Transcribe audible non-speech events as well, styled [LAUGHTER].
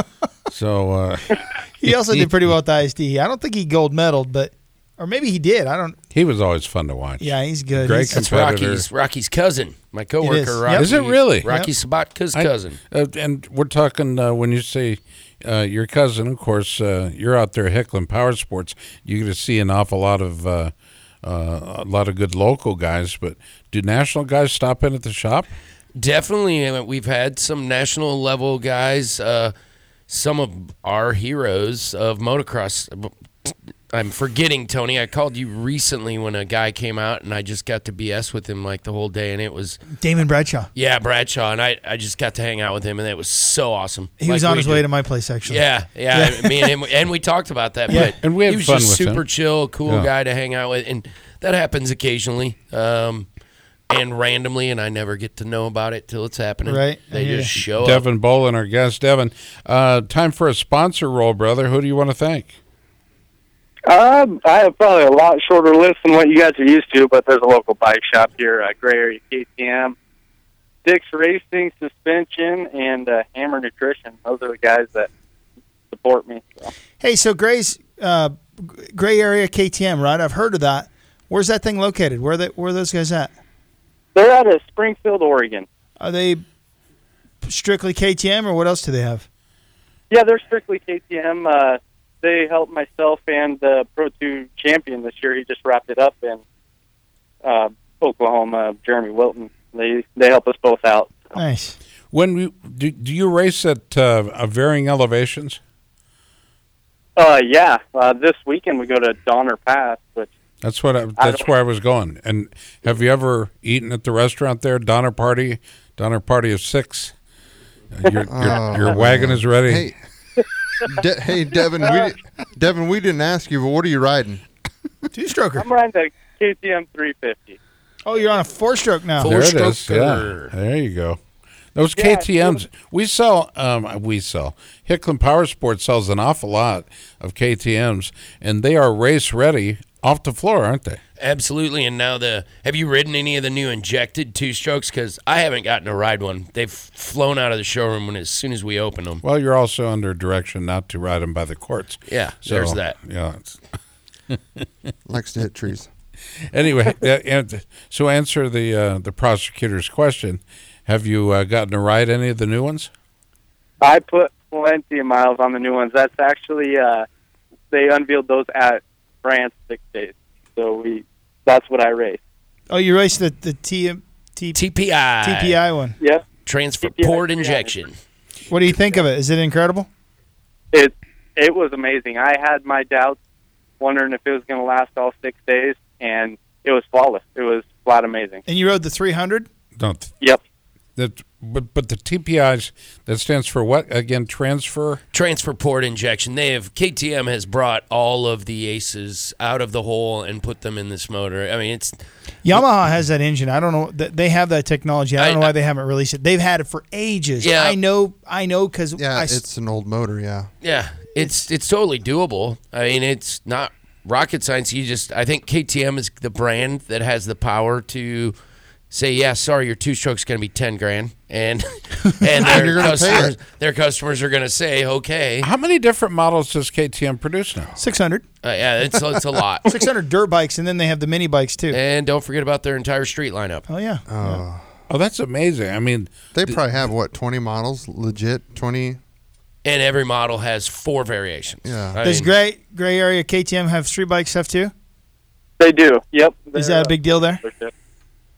so uh, He also did pretty well at the ISD. I don't think he gold medaled, but or maybe he did. I don't. he was always fun to watch. Yeah, he's good. Great He's- That's Competitor. Rocky's Rocky's cousin, my coworker. Yep. Rocky, Is it really? Rocky Sabatka's I- cousin? Uh, and we're talking uh, when you say uh, your cousin, of course, uh, you're out there heckling power sports. You're going to see an awful lot of uh, uh, a lot of good local guys. But do national guys stop in at the shop? Definitely, uh, we've had some national level guys. Uh, some of our heroes of motocross. I'm forgetting Tony. I called you recently when a guy came out, and I just got to BS with him like the whole day, and it was Damon Bradshaw. yeah Bradshaw, and I I just got to hang out with him, and it was so awesome. He was Like, on we his did- way to my place [LAUGHS] actually. Yeah, yeah. me and him, and we talked about that. Yeah. but And we had he was fun just with him. super chill, cool Yeah. guy to hang out with, and that happens occasionally, um, and randomly, and I never get to know about it till it's happening. Right. I They hear just show up. Devin Bolin, our guest. Devin, uh, time for a sponsor roll, brother. Who do you want to thank? Um, I have probably a lot shorter list than what you guys are used to, but there's a local bike shop here, uh, Gray Area KTM, Dick's Racing Suspension, and uh, Hammer Nutrition. Those are the guys that support me. So. Hey, so Gray's uh, Gray Area KTM, right? I've heard of that. Where's that thing located? Where are they, where are those guys at? They're out of Springfield, Oregon. Are they strictly KTM or what else do they have? Yeah, they're strictly KTM. Uh, they helped myself and the Pro 2 champion this year. He just wrapped it up in uh, Oklahoma, Jeremy Wilton. They they help us both out. Nice. When we, do, do you race at uh, uh, varying elevations? Uh, yeah, uh, this weekend we go to Donner Pass, which That's what I, I that's don't- where I was going. And have you ever eaten at the restaurant there, Donner Party? Donner Party of six. Uh, [LAUGHS] Your, your, Oh, your wagon is ready. Hey, De- [LAUGHS] hey, Devin. We, Devin, we didn't ask you, but what are you riding? Two stroker. I'm riding the KTM 350. Oh, you're on a four stroke now. There it is. Yeah. There you go. Those Yeah, KTM's we sell. Um, we sell. Hicklin Power Sports sells an awful lot of KTM's, and they are race ready off the floor, aren't they? Absolutely. And now the have you ridden any of the new injected two strokes? Because I haven't gotten to ride one. They've flown out of the showroom when as soon as we open them. Well, you're also under direction not to ride them by the courts. Yeah, there's that. Yeah. it's- Likes to hit trees. Anyway, that, and, so answer the uh, the prosecutor's question. Have you uh, gotten to ride any of the new ones? I put plenty of miles on the new ones. That's actually uh, they unveiled those at France six days. So we that's what I raced. Oh, you raced the the T, T, TPI. TPI one. Yep. Transfer TPI. port injection. What do you think of it? Is it incredible? It it was amazing. I had my doubts, wondering if it was going to last all six days, and it was flawless. It was flat amazing. And you rode the 300. No. Yep. That, but but the TPIs that stands for what again? Transfer. Transfer port injection. They have KTM has brought all of the aces out of the hole and put them in this motor. I mean, it's Yamaha has that engine. I don't know. th- They have that technology. I don't I- know why they haven't released it. They've had it for ages. Yeah. I know. I know because Yeah, I, s- it's an old motor. Yeah, Yeah, it's it's totally doable. I mean, it's not rocket science. You just, I think KTM is the brand that has the power to say, yeah, sorry, your two strokes going to be ten grand, [LAUGHS] and and You're their gonna pay customers, it. their customers are going to say, okay, uh, How many different models does KTM produce now? 600. yeah, it's it's a [LAUGHS] lot. 600 dirt bikes, and then they have the mini bikes too. And don't forget about their entire street lineup. Oh yeah. Oh, that's amazing. I mean, they probably have what twenty models, legit twenty. And every model has four variations. Yeah. I Does mean, gray gray area KTM have street bikes stuff too? They do. Yep. Is They're, that a big [LAUGHS] deal there?